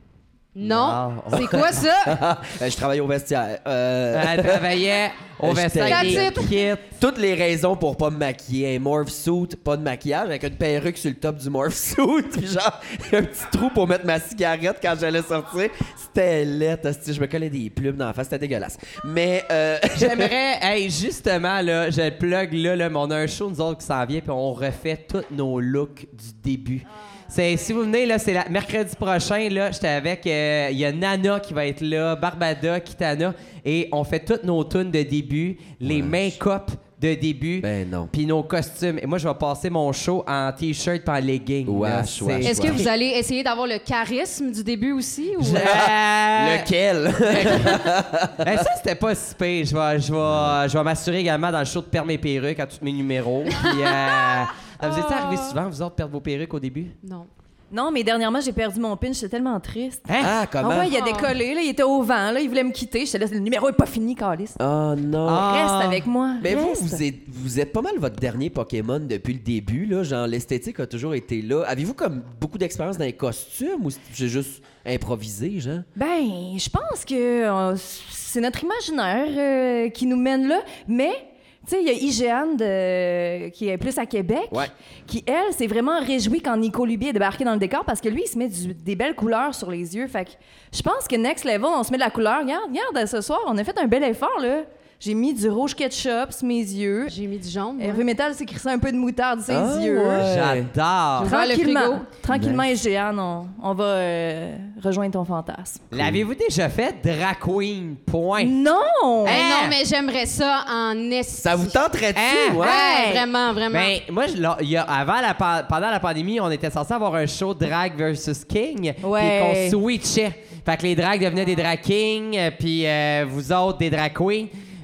Non. Wow. C'est quoi ça? Ah, euh, je travaille au vestiaire. Euh, Elle travaillait au J'étais- vestiaire des That's it. kits. Toutes les raisons pour pas me maquiller. Un morph suit, pas de maquillage, avec une perruque sur le top du morph suit, puis genre un petit trou pour mettre ma cigarette quand j'allais sortir. C'était laid, hostie, je me collais des plumes dans la face, c'était dégueulasse. Mais euh, J'aimerais, hey, justement, là, je le plug là, là, mais on a un show, nous autres, qui s'en vient, puis on refait tous nos looks du début. C'est, si vous venez, là, c'est la- mercredi prochain, là, j'étais avec, euh, il y a Nana qui va être là, Barbada, Kitana, et on fait toutes nos tunes de début, les make-up de début, Ben non. puis nos costumes. Et moi, je vais passer mon show en T-shirt puis en legging. Wesh, là. wesh, C'est- Est-ce que vous allez essayer d'avoir le charisme du début aussi? Ou... Je- lequel? Euh, Ben, ça, c'était pas si pire. Je vais, je vais, je vais m'assurer également dans le show de perdre mes perruques à tous mes numéros. Puis, euh, ça vous est Ah. arrivé souvent, vous autres, perdre vos perruques au début? Non. Non, mais dernièrement, j'ai perdu mon pin. J'étais tellement triste. Hein? ah, Ah comment? ouais, il a décollé, là, il était au vent, là, il voulait me quitter. J'étais là, le numéro est pas fini, Calis. Oh non. Ah. Reste avec moi. Mais Ben, vous, reste. vous êtes, vous êtes pas mal votre dernier Pokémon depuis le début, là. Genre, l'esthétique a toujours été là. Avez-vous comme beaucoup d'expérience dans les costumes ou c'est- j'ai juste improvisé, genre? Ben, je pense que euh, c'est notre imaginaire euh, qui nous mène là, mais tu sais, il y a IGN de- qui est plus à Québec, Ouais. qui, elle, s'est vraiment réjouie quand Nico Lubier est débarqué dans le décor parce que lui, il se met du- des belles couleurs sur les yeux. Fait que je pense que Next Level, on se met de la couleur. Regarde, regarde, ce soir, on a fait un bel effort, là. J'ai mis du rouge ketchup sur mes yeux. J'ai mis du jaune. moi. Hervé Metal s'est crissé un peu de moutarde sur ses Ah, yeux. ouais. J'adore! Ouvert le Tranquillement, frigo. tranquillement, IGN, on, on va euh, rejoindre ton fantasme. L'avez-vous déjà fait? Drag queen, point. Non! Eh, Hein? Non, mais j'aimerais ça en esti. Ça vous tenterait-tu, Hein? ouais? Ouais, Hey! Vraiment, vraiment. Ben, moi, je l'ai- il y a- avant la pa- pendant la pandémie, on était censé avoir un show drag versus king. Ouais. Puis qu'on switchait. Fait que les drags devenaient des drag kings, euh, puis euh, vous autres des drag queens.